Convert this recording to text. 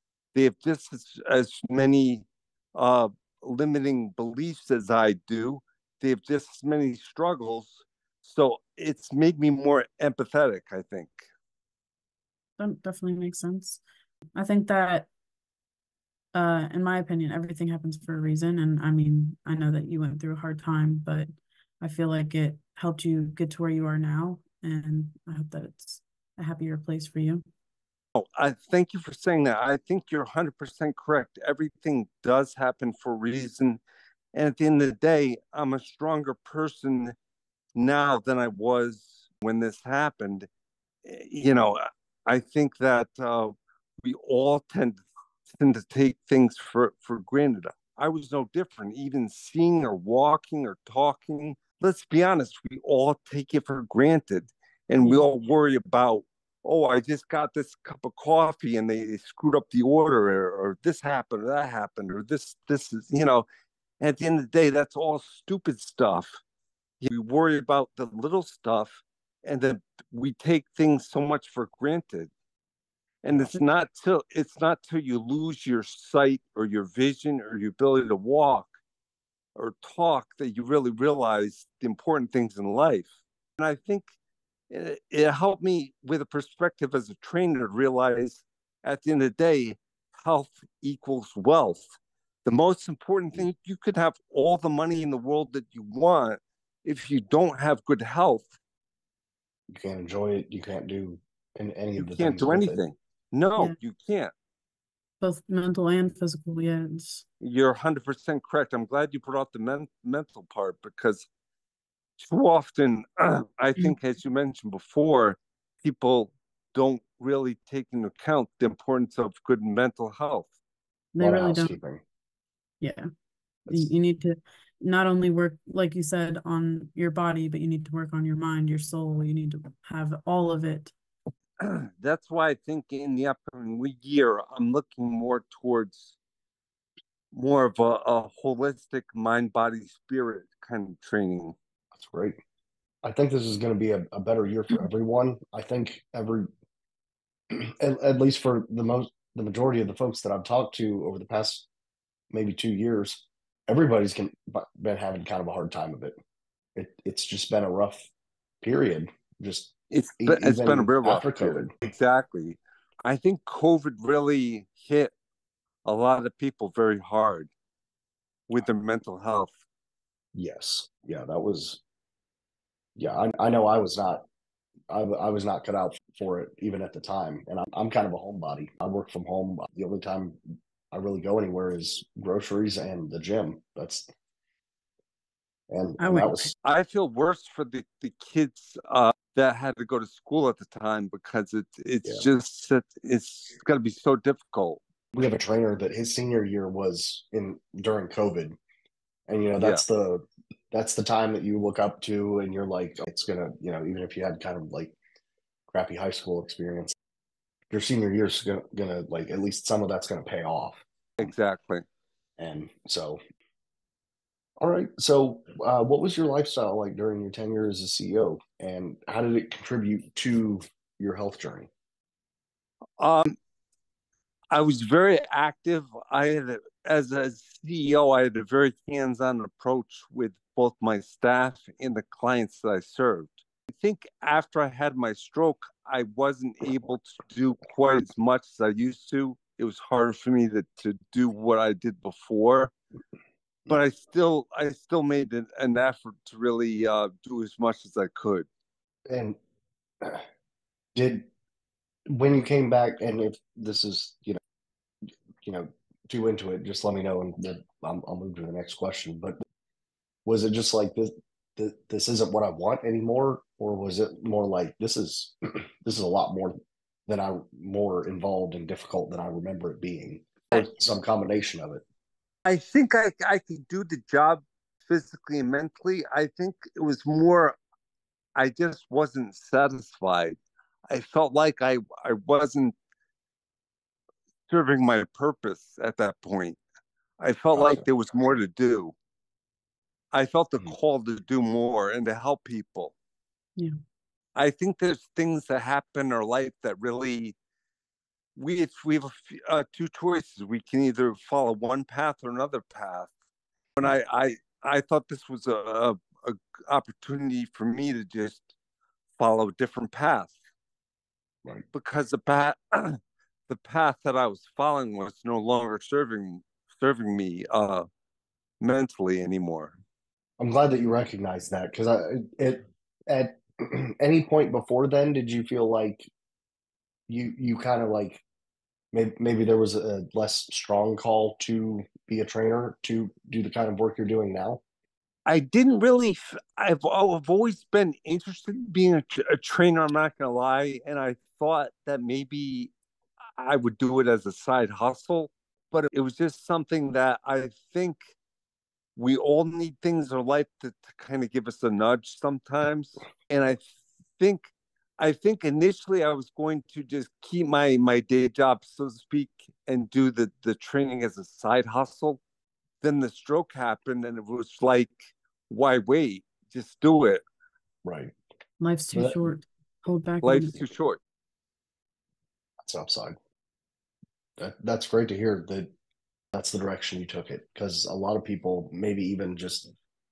They have just as, as many uh, limiting beliefs as I do. They have just as many struggles. So it's made me more empathetic i think. That definitely makes sense. I think that uh in my opinion everything happens for a reason and i mean i know that you went through a hard time but i feel like it helped you get to where you are now and i hope that it's a happier place for you Oh, I thank you for saying that. I think you're 100% correct. Everything does happen for a reason. And at the end of the day, I'm a stronger person now than I was when this happened. Eh, you know, I think that uh, we all tend to, tend to take things for, for granted. I was no different, even seeing or walking or talking. Let's be honest, we all take it for granted and we all worry about, oh, I just got this cup of coffee and they, screwed up the order or, or this happened or that happened or this, this is, you know, at the end of the day, that's all stupid stuff. We worry about the little stuff and then we take things so much for granted. And it's not till it's not till you lose your sight or your vision or your ability to walk or talk that you really realize the important things in life. And i think it, it helped me with a perspective as a trainer to realize at the end of the day health equals wealth the most important mm. thing you could have all the money in the world that you want if you don't have good health, you can't enjoy it. You can't do any you of the can't do anything. No, yeah. you can't. both mental and physical. Yeah, it's, You're 100% correct. I'm glad you brought up the men- mental part because too often, I mm. think, as you mentioned before, people don't really take into account the importance of good mental health. they lot really don't. Yeah, you, That's- you need to not only work like you said on your body, but you need to work on your mind, your soul. You need to have all of it. That's why I think in the upcoming year, I'm looking more towards more of a, a holistic mind, body, spirit kind of training. That's great. I think this is going to be a, a better year for everyone. I think every, at, at least for the most, the majority of the folks that I've talked to over the past maybe two years, everybody's can, been having kind of a hard time of it. It it's just been a rough period. Just It's been, it's been a real rough after period. COVID. Exactly. I think COVID really hit a lot of people very hard with their mental health. Yes, yeah, that was. Yeah, I I know I was not, I was not cut out for it even at the time, and I'm I'm kind of a homebody. I work from home. The only time I really go anywhere is groceries and the gym. That's. And, I and that was I feel worse for the, the kids uh, that had to go to school at the time because it's it's Yeah. just that it's got to be so difficult. we have a trainer that his senior year was in during COVID, and you know that's the that's the time that you look up to, and you're like, it's gonna, you know, even if you had kind of like crappy high school experience, your senior year's gonna, gonna like at least some of that's gonna pay off, Exactly. and so. All right. So, uh, what was your lifestyle like during your tenure as a CEO, and how did it contribute to your health journey? Um, I was very active. I had, a, as a CEO, I had a very hands-on approach with both my staff and the clients that I served. I think after I had my stroke, I wasn't able to do quite as much as I used to. It was harder for me to, to do what I did before, but I still I still made an, an effort to really uh, do as much as I could. And did when you came back, and if this is you know, you know, too into it, just let me know, and I'll, I'll move to the next question. But was it just like this? This isn't what I want anymore, or was it more like this is this is a lot more than I more involved and difficult than I remember it being, or some combination of it? I think I I could do the job physically and mentally. I think it was more I just wasn't satisfied. I felt like I I wasn't serving my purpose at that point. I felt like there was more to do. I felt the Mhm. call to do more and to help people. Yeah. I think there's things that happen in our life that really we it's, we have a f- uh, two choices. We can either follow one path or another path. And I I I thought this was a, a, a opportunity for me to just follow a different path Right. because the path the path that I was following was no longer serving serving me uh mentally anymore. I'm glad that you recognize that because I it at any point before then did you feel like you you kind of like maybe maybe there was a less strong call to be a trainer to do the kind of work you're doing now? I didn't really. I've I've always been interested in being a, a trainer. I'm not gonna lie, and I thought that maybe I would do it as a side hustle, but it was just something that I think we all need things in life to, to kind of give us a nudge sometimes. And I think, I think initially I was going to just keep my my day job, so to speak, and do the the training as a side hustle then the stroke happened and it was like why wait just do it Right. Life's too Well, that- short. Hold back. on life's too short That's an upside. That that's great to hear that that's the direction you took it because a lot of people maybe even just